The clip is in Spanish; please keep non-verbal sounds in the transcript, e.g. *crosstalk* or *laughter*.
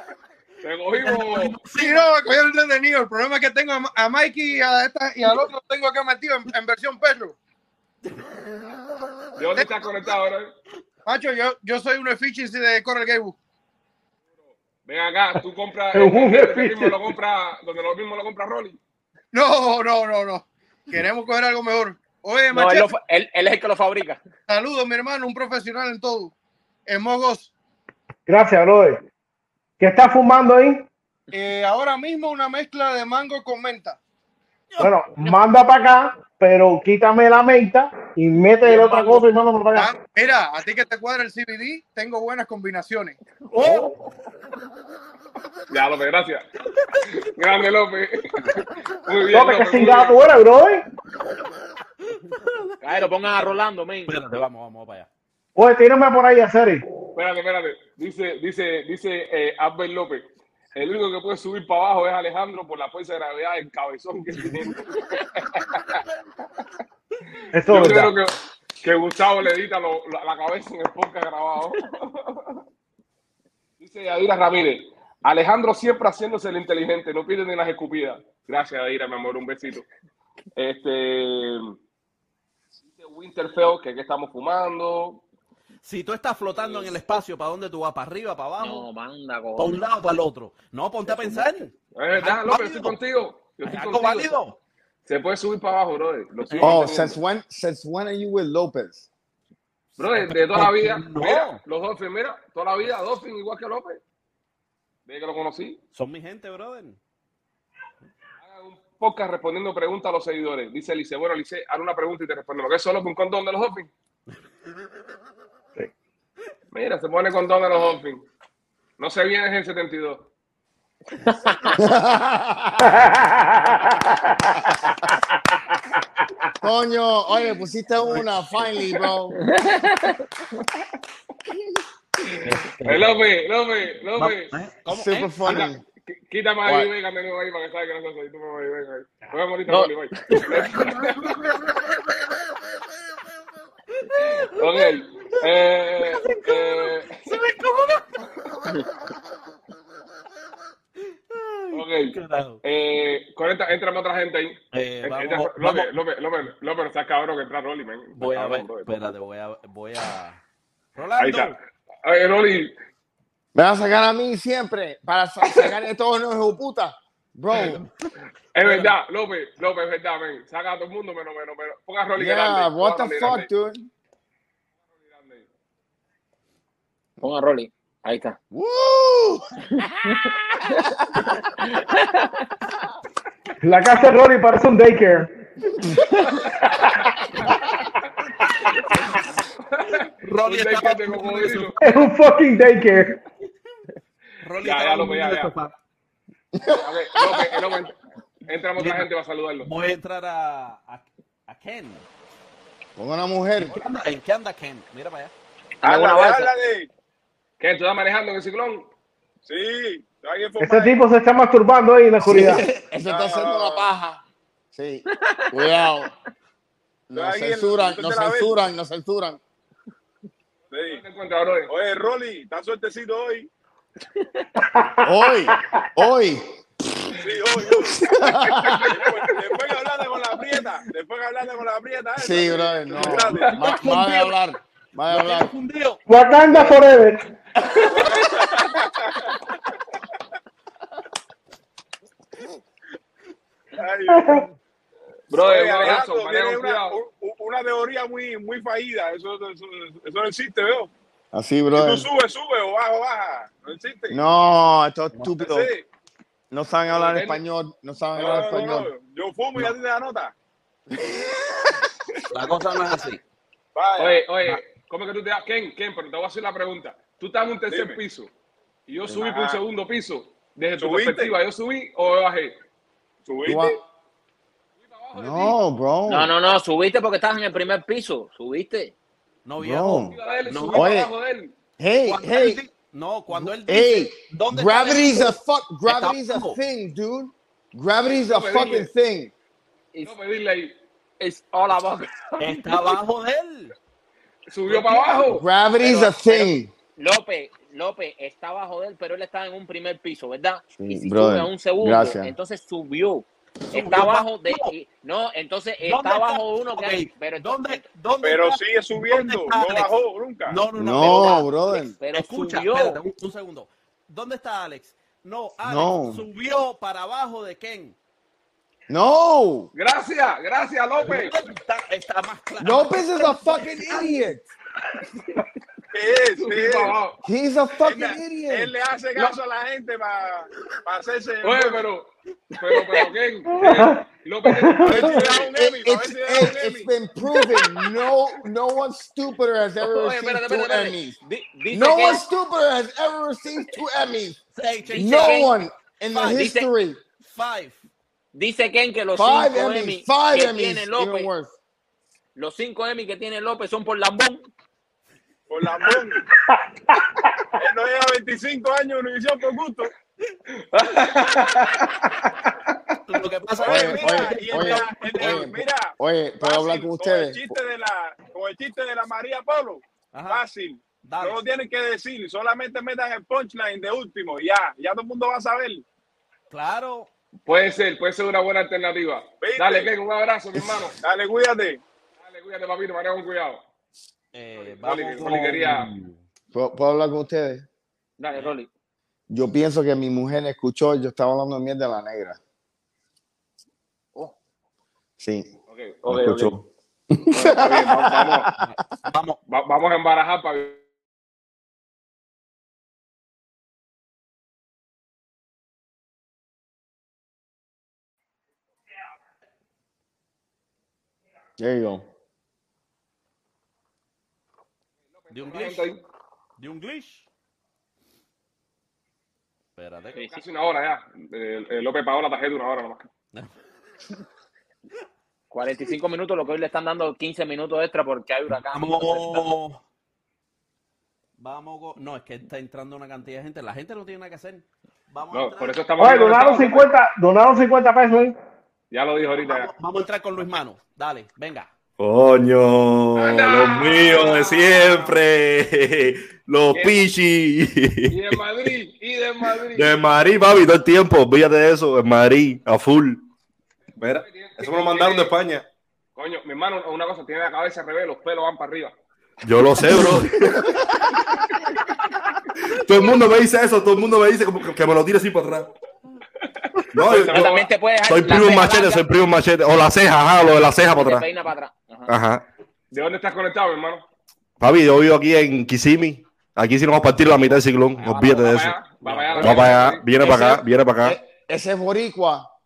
Te cogimos. Sí, no, yo lo he detenido. El problema es que tengo a- a Mikey y, a esta, y al otro tengo acá metido en, en versión perro. ¿De dónde estás conectado ahora? Macho, yo, yo soy un efficiency de Coral Gable. Ven acá, tú compras. Es un eh, jefe. donde mismo lo compra, donde lo mismo lo compra Rolly. No, no, no, no. Queremos coger algo mejor. Oye, No, él, Machete, lo fa- él- él es el que lo fabrica. saludos, mi hermano, un profesional en todo. En Mogos. Gracias, brother. ¿Qué estás fumando ahí? Eh, ahora mismo una mezcla de mango con menta. Bueno, manda para acá, pero quítame la menta y mete la otra cosa y manda para Ah, acá. mira, a ti que te cuadra el CBD, tengo buenas combinaciones. Oh, Ya, López, gracias. Grande, López. Muy bien. López, qué muy cingado bien. tú eres, brother. Claro, pongan a Rolando, men. Espérate, vamos, vamos para allá. Oye, tírame por ahí a serie. Espérate, espérate. Dice, dice, dice eh, Albert López. El único que puede subir para abajo es Alejandro por la fuerza de gravedad del cabezón que tiene. Eso Yo es verdad. creo que, que Gustavo le edita lo- la, la cabeza en el podcast grabado. *laughs* Dice Yadira Ramírez. Alejandro siempre haciéndose el inteligente, no pide ni las escupidas. Gracias, Yadira, mi amor, un besito. Este. Dice Winterfell, que aquí estamos fumando. Si tú estás flotando en el espacio, ¿para dónde tú vas? ¿Para arriba, para abajo? No, manda, ¿Para un cojones. lado, para el otro? No, ponte a pensar. Es verdad, Algo López, estoy válido. contigo. Eh, Yo ¿Hay estoy algo contigo. válido? Se puede subir para abajo, brother. Lo sigo Oh, manteniendo. since when? Since when are you with *laughs* Lopez? Brother, de toda la vida. No. Mira, los Dolphins, mira, toda la vida, Dolphins igual que López. Desde que lo conocí. Son mi gente, brother. Hagan un podcast respondiendo preguntas a los seguidores. Dice Lice, bueno, Lice, haz una pregunta y te respondo. ¿Lo que es solo un condón de los Dolphins? Mira, se pone condón de los Dolphins. No se viene desde el 72. Coño, oye, pusiste una finally, bro. Eh, López, López, López. ¿eh? Super funny. Qu- Quítame a Guay. David Beckham de nuevo ahí para que salga que no soy tú, mamá, David Beckham ahí. Juega bonito con Levi. Con él. Eh, eh, ok. Carajo. Eh, conecta, entrame otra gente ahí. Eh, Entra- vamos, López, vamos. López, López, López, no seas cabrón que entra Rolly, man. Estás Voy a ver, cabrón, brother. espérate, voy a, voy a... Ahí Rolando, está. Oye, Rolly, Me vas a sacar a mí siempre para sa- sacar de todos los hijos de puta. Bro, es verdad, López, López, es verdad, man. Saca a todo el mundo menos, menos, menos. Ponga a Rolly yeah, grande. what Ponga a the Rolly fuck, grande. dude? Pon a Rolly. Ahí está. Woo! La casa de Rory parece un daycare. *laughs* Rolly Un estaba daycare de durmiendo en el cocodrilo. Es un fucking daycare. Rolly Ya, estaba ya, López, ya, durmiendo en el ya. sofá. Ok, López, eh, López, entramos otra gente para saludarlo. Voy a entrar a, a, a Ken. Con una mujer. ¿Qué anda- ¿En qué anda Ken? Mira para allá. Anda en una balsa. háblale. ¿Qué? ¿Tú estás manejando en el ciclón? Sí, está bien Ese formado. tipo se está masturbando ahí en la oscuridad. *laughs* Eso No, está haciendo no, la no. paja. Sí, *laughs* cuidado. Nos Ahí en- censuran, usted nos te la ve. censuran, nos censuran. ¿Dónde te Sí. encuentras, brother? Oye, Rolly, está suertecito hoy. Hoy, hoy. Sí, hoy, *laughs* hoy. después, después que hablaste con la prieta, después que hablaste con la prieta. esa, Sí, brother, no. Espérate. Más de hablar, más de hablar. Fundido. Wakanda Forever. Ay, Brother, oye, un abrazo, Alejandro, maneja tiene con una, cuidado. u- una teoría muy, muy fallida. Eso, eso, eso no existe, veo. Así, Si tú brother. subes, sube o baja, o baja. No existe. No, estos estúpidos Sí. no saben hablar español, no saben No, hablar no, no, español. no. Yo fumo y a ti te da nota. La cosa no es así. Vaya. Oye, oye, ¿cómo que tú te das? Ken, Ken, pero te voy a hacer la pregunta. Tú estás en un tercer Dime. piso y yo subí por un Ajá. segundo piso. Desde tu ¿Subiste? perspectiva, ¿yo subí o bajé? Tú ¿Subiste? vas- No, bro. No, no, no, subiste porque estabas en el primer piso. Subiste. No, Bro. viejo. Iba a él, No, subí para oye. abajo de él. Hey, Cuando él hey, di- no, cuando él dice, hey. ¿dónde está Gravity's el- a fuck. Gravity's a loco. thing, dude. Gravity's No a me fucking digas. thing. No pedirle ahí. Es hola, boca. Está abajo de él. Subió para abajo. Gravity's a thing. López, López está abajo de él, pero él estaba en un primer piso, ¿verdad? y si brother, sube a un segundo, gracias. entonces subió. Subió Está abajo de. más- y- No, entonces ¿Dónde está abajo de uno que Ok, hay. Pero, ¿Dónde, dónde Pero está- sigue subiendo, ¿dónde está no Alex? bajó nunca. No, no, no. pero- No, brother. pero Escucha, subió. espérate, un, un segundo. ¿Dónde está Alex? No, Alex No. subió para abajo de Ken. No. Gracias, gracias, López. Está, está más claro. Lopez is a fucking idiot. ¿Qué es? Subí ¿Qué es? para abajo. He's a fucking Él, él idiot. le hace caso a la gente para hacerse. Oye, pero, pero, pero, Ken, Ken, López, It- it's, it- it's been proven no no one stupider has ever Oye, received espérate, two espérate, espérate. Emmys. Di- dice No que- one stupider has ever received *laughs* two Emmys. Seis, seis, No Ken- one in the Fine, dice- history. five. Dice Ken que los Five cinco Emmys. Emmy Five que Emmys. tiene Even López, worse. los cinco Emmy que tiene López son por lambón. Por la mon. Él no lleva 25 años en Univisión por gusto. Lo que pasa Oye, Oye, es mira, oye, y oye, ella- ella- oye, mira, Oye, puedo hablar fácil, con Con el ustedes. chiste de la, con el chiste de la María Polo. Ajá. Fácil. Dale. No lo tienen que decir, solamente metan el punchline de último, ya, ya todo el mundo va a saber. claro. Puede ser, puede ser una buena alternativa. ¿Viste? Dale, Ken, un abrazo, mi hermano. Dale, cuídate. Dale, cuídate, papito, maneja con cuidado. Eh, Rolly, vamos Rolly quería- con... ¿Puedo, puedo hablar con ustedes? Dale, Rolly. Yo pienso Oh. que mi mujer escuchó, yo estaba hablando mierda de la negra. Sí. Ok, ok, me ok. escucho. Bueno, está bien, vamos, vamos- Vamos, va- vamos a embarajar para There you go. de un glitch. casi De un glitch. Espérate. una hora ya. Eh, eh, López pagó la tarjeta una hora nomás. 45 minutos, lo que hoy le están dando 15 minutos extra porque hay huracán. Vamos. Vamos. go- No, es que está entrando una cantidad de gente. La gente no tiene nada que hacer. Vamos, a, No, entrar, por eso estamos. Oye, aquí donaron conectados. 50, donaron 50 pesos ahí. Ya lo dijo ahorita. ya. vamos, vamos a entrar con Luis Mano. Dale, venga. Coño, los míos de *laughs* siempre, los pichis Y de Madrid, y de Madrid. de Madrid, papi, todo el tiempo, olvídate de eso, en Madrid, a full. Mira, eso me lo mandaron de España. Coño, mi hermano, una cosa, tiene la cabeza al revés, los pelos van para arriba. Yo lo sé, *laughs* bro. todo el mundo me dice eso, todo el mundo me dice como que, que me lo tire así para atrás. No, yo- Pero también te puedes dejar soy la primo ceja machete, larga soy primo machete. O la ceja, ajá, lo de la ceja y te para atrás. peina para atrás. Ajá. Ajá. ¿De dónde estás conectado, mi hermano? Papi, yo vivo aquí en Kissimmee. Aquí sí nos vamos a partir la mitad del ciclón. Olvídate de eso. Ah, Va para allá. Va para allá, viene para acá, viene para acá. E- ese es boricua.